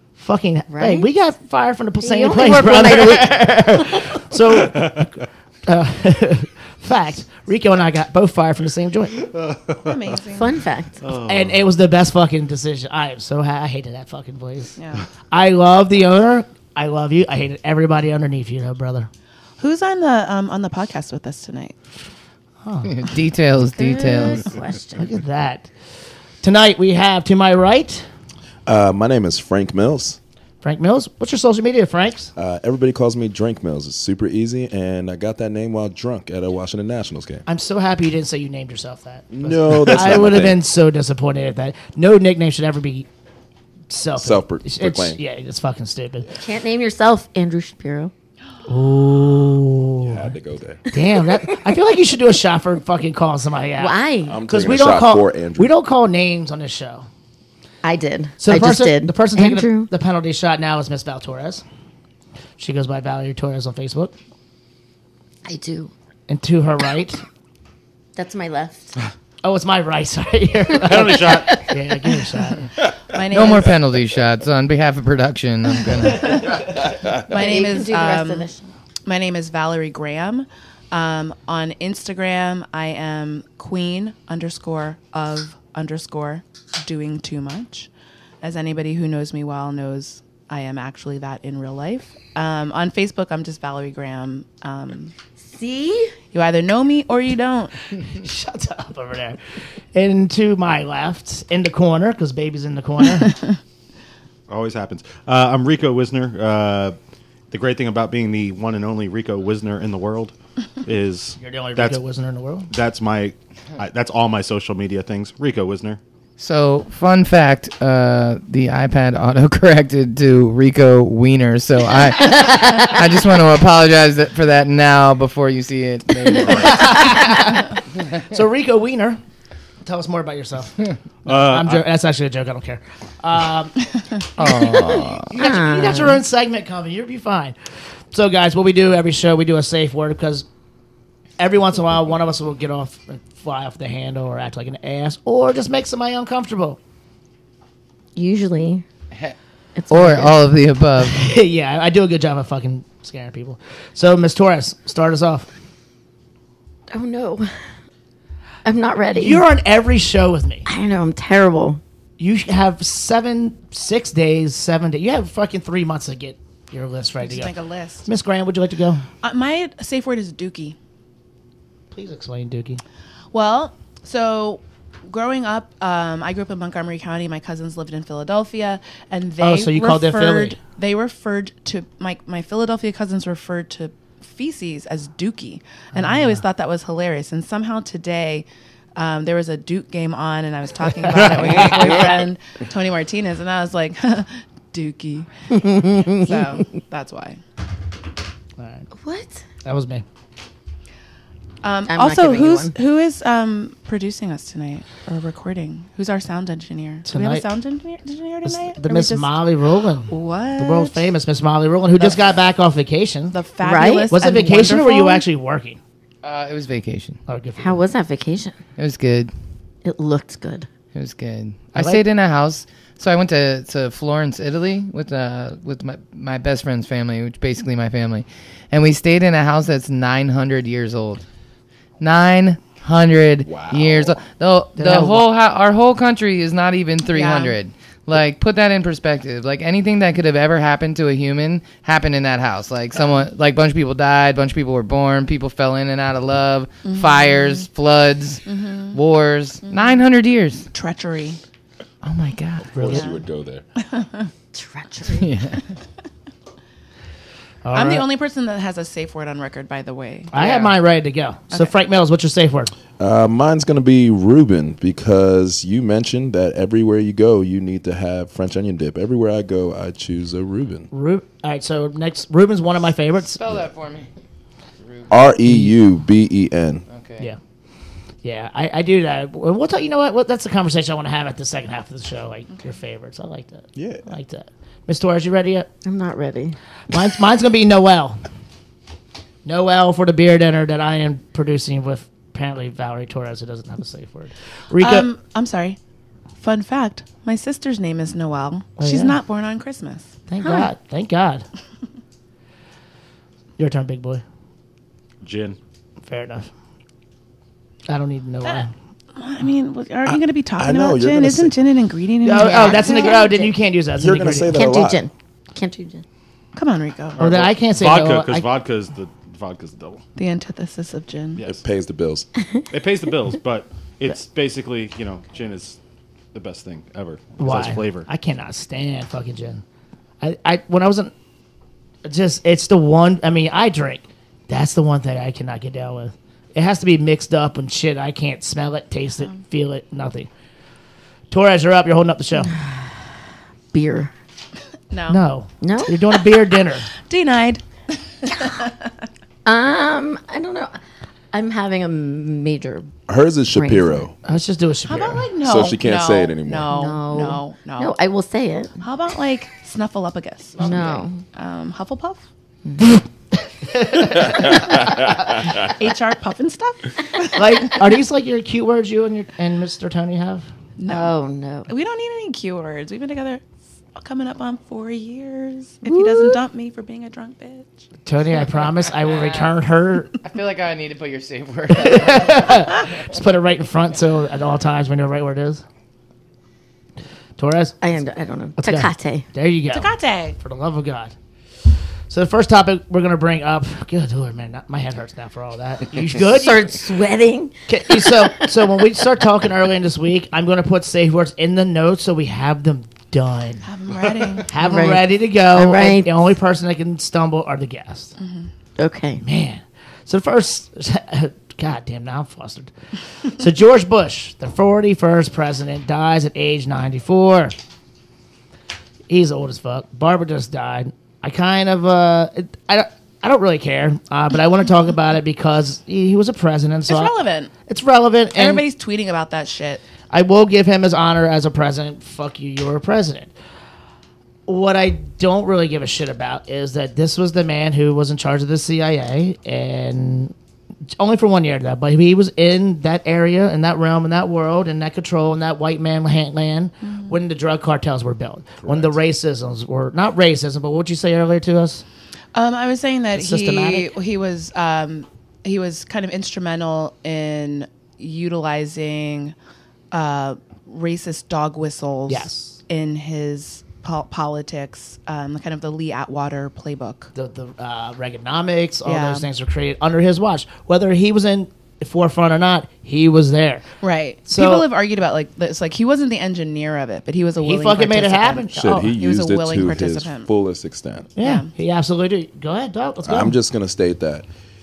Fucking, hey, Right? we got fired from the same only place, work one brother. night a so, uh, fact, Rico and I got both fired from the same joint. Oh. Amazing. Fun fact. and it was the best fucking decision. I am so ha- I hated that fucking place. Yeah. I love the owner. I love you. I hated everybody underneath you, though, brother. Who's on the um, on the podcast with us tonight? details, details. Good question. Look at that. Tonight we have to my right Uh, my name is Frank Mills. Frank Mills. What's your social media, Franks? Uh, everybody calls me Drink Mills. It's super easy, and I got that name while drunk at a Washington Nationals game. I'm so happy you didn't say you named yourself that. No, that's I not my would have thing. been so disappointed at that. No nickname should ever be self Self-pro- it's- proclaimed. Yeah, it's fucking stupid. Can't name yourself Andrew Shapiro. Ooh, I had to go there. damn! That I feel like you should do a shot for fucking calling somebody out. Why? I'm Because taking we a don't shot call for Andrew. we don't call names on this show. I did. So the I person, just did. the person taking Andrew. the, the penalty shot now is Miss Val Torres. She goes by Valerie Torres on Facebook. I do. And to her right, That's my left. oh, it's my right. Sorry, yeah, Penalty shot. give me a shot. My name No is, more penalty shots on behalf of production. I'm gonna. My name You can is do the rest of um, this. My name is Valerie Graham. Um, on Instagram, I am queen underscore of underscore doing too much. As anybody who knows me well knows, I am actually that in real life. Um, on Facebook, I'm just Valerie Graham. Um, See? you either know me or you don't. Shut up over there. And to my left, in the corner, because baby's in the corner. Always happens. Uh, I'm Rico Wisner. Uh, the great thing about being the one and only Rico Wisner in the world is You're the only that's, Rico Wisner in the world. That's my. I, that's all my social media things. Rico Wisner. So, fun fact: uh, the iPad auto corrected to Rico Wiener. So I, I just want to apologize that- for that now before you see it. So Rico Wiener, tell us more about yourself. Uh, No, I'm jo- that's actually a joke. Uh, I don't care. Um, you, got your, you got your own segment coming. You'll be fine. So, guys, what we do every show, we do a safe word because every once in a while, one of us will get off, fly off the handle, or act like an ass, or just make somebody uncomfortable. Usually. It's or weird. all of the above. yeah, I do a good job of fucking scaring people. So, Miss Torres, start us off. Oh no. I'm not ready. You're on every show with me. I know I'm terrible. You have seven, six days, seven days. You have fucking three months to get your list ready to Just go. make a list. Miss Graham, would you like to go? Uh, my safe word is dookie. Please explain, Dookie. Well, so growing up, um, I grew up in Montgomery County. My cousins lived in Philadelphia, and they Oh, so you called referred, that Philly. They referred to my my Philadelphia cousins referred to feces as dookie, and I Ah. always thought that was hilarious. And somehow today. Um, there was a Duke game on, and I was talking about it with my boyfriend Tony Martinez, and I was like, "Dookie." so that's why. All right, What? that was me. Um, I'm not also, giving you who's one. who is um, producing us tonight or recording? Who's our sound engineer? Do we have a Tonight. sound engineer, engineer It's tonight? the Or we Miss just- Molly Rowland, What? the world famous Miss Molly Rowland, who just got back off vacation. The fabulous. was it and vacation or were you wonderful- actually working? Uh, it was vacation. Oh, good for you. How was that vacation? It was good. It looked good. It was good. I, like- stayed in a house. So I went to, to Florence, Italy, with uh with my, my best friend's family, which basically my family, and we stayed in a house that's nine hundred years old. Nine hundred years old. The, the that- whole ho- our whole country is not even three hundred. Like put that in perspective. Like anything that could have ever happened to a human happened in that house. Like someone, like bunch of people died, bunch of people were born, people fell in and out of love, fires, floods, wars. hundred years. treachery? Oh my god. Of course you would go there. Treachery. All I'm right. the only person that has a safe word on record, by the way. I had mine ready to go. So Frank Mills, what's your safe word? Uh, mine's going to be Reuben because you mentioned that everywhere you go, you need to have French onion dip. Everywhere I go, I choose a Reuben. Ru- All right, so next, Ruben's one of my favorites. Spell that for me. R E U B E N. Okay. Yeah, yeah, I, I do that. Well, We'll talk. You know what? Well, that's the conversation I want to have at the second half of the show. Like your favorites, I like that. Yeah. I like that. Miss Torres, you ready yet? I'm not ready. Mine's mine's gonna be Noel. Noel for the beer dinner that I am producing with apparently Valerie Torres, who doesn't have a safe word. Rico, Um, I'm sorry. Fun fact: My sister's name is Noelle. She's Oh, yeah? not born on Christmas. thank God, thank God. Your turn, big boy. Gin. Fair enough. I don't need to know why. I mean, what- aren't you going to be talking I know, about you're gin? gonna Isn't say- gin an ingredient? In Oh, your oh, that's an ingredient. Oh, then you can't use that. That's an You're going to say that Can't ingredient. a do lot. gin. Can't do gin. Come on, Rico. Oh, then I can't say Vodka, Noel. because I- vodka is the vodka's the double. The antithesis of gin. Yes, Pays the bills. it pays the bills, but it's basically you know gin is the best thing ever. Why? Besides flavor. I cannot stand fucking gin. I, I when I was in, just it's the one. I mean, I drink. That's the one thing I cannot get down with. It has to be mixed up and shit. I can't smell it, taste it, Mm-hmm. feel it, nothing. Torres, you're up. You're holding up the show. Beer. No. No, No? You're doing a beer dinner. Denied. Um, I don't know. I'm having a major. Hers is Shapiro. Let's just do a How about Shapiro. like no? So she can't no, say it anymore. No. No. No. No. No, I will say it. How about like Snuffleupagus? No. Um, Hufflepuff. HR puff and stuff. Like, are these like your cute words you and your and Mr. Tony have? No, no. We don't need any Q words. We've been together coming up on four years. If he doesn't dump me for being a drunk bitch. Tony, I promise I will return her. I feel like I need to put your safe word. Just put it right in front, so at all times we know right where it is. Torres, I am. I don't know. go. Takate. there you go. Gate. for the love of God. So the first topic we're gonna bring up. Good lord, man, not- my head hurts now for all that. You good? Start sweating. Okay, so so when we start talking early in this week, I'm gonna put safe words in the notes so we have them done, I'm ready. have Right. them ready to go. and right. The only person that can stumble are the guests. Okay. Man, so the first. God damn, now I'm flustered. so George Bush, the 41st president, dies at age 94. He's old as fuck. Barbara just died. I kind of uh, it- I don't. I don't really care, uh, but I want to talk about it because he, he was a president. So It's I- relevant. It's relevant. And Everybody's tweeting about that shit. I will give him his honor as a president. Fuck you, you're a president. What I don't really give a shit about is that this was the man who was in charge of the CIA and only for one year though, but he was in that area, in that realm, in that world, in that control, in that white man ha- land when the drug cartels were built, when the racisms were not racism, but what would you say earlier to us? Um, I was saying that It's he systematic. he was um, he was kind of instrumental in utilizing uh, racist dog whistles Yes. in his pol- politics, um, kind of the Lee Atwater playbook. the, the uh, Reaganomics, all Yeah. those things were created under his watch. Whether he was in the forefront or not, he was there. Right. So- People have argued about like this. Like he wasn't the engineer of it, but he was a willing. He fucking made it happen. participant. Shit, Oh, he, he was a used it willing to his participant. fullest extent. yeah, Yeah. he absolutely did. Go ahead, dog. Let's go. I'm just gonna state that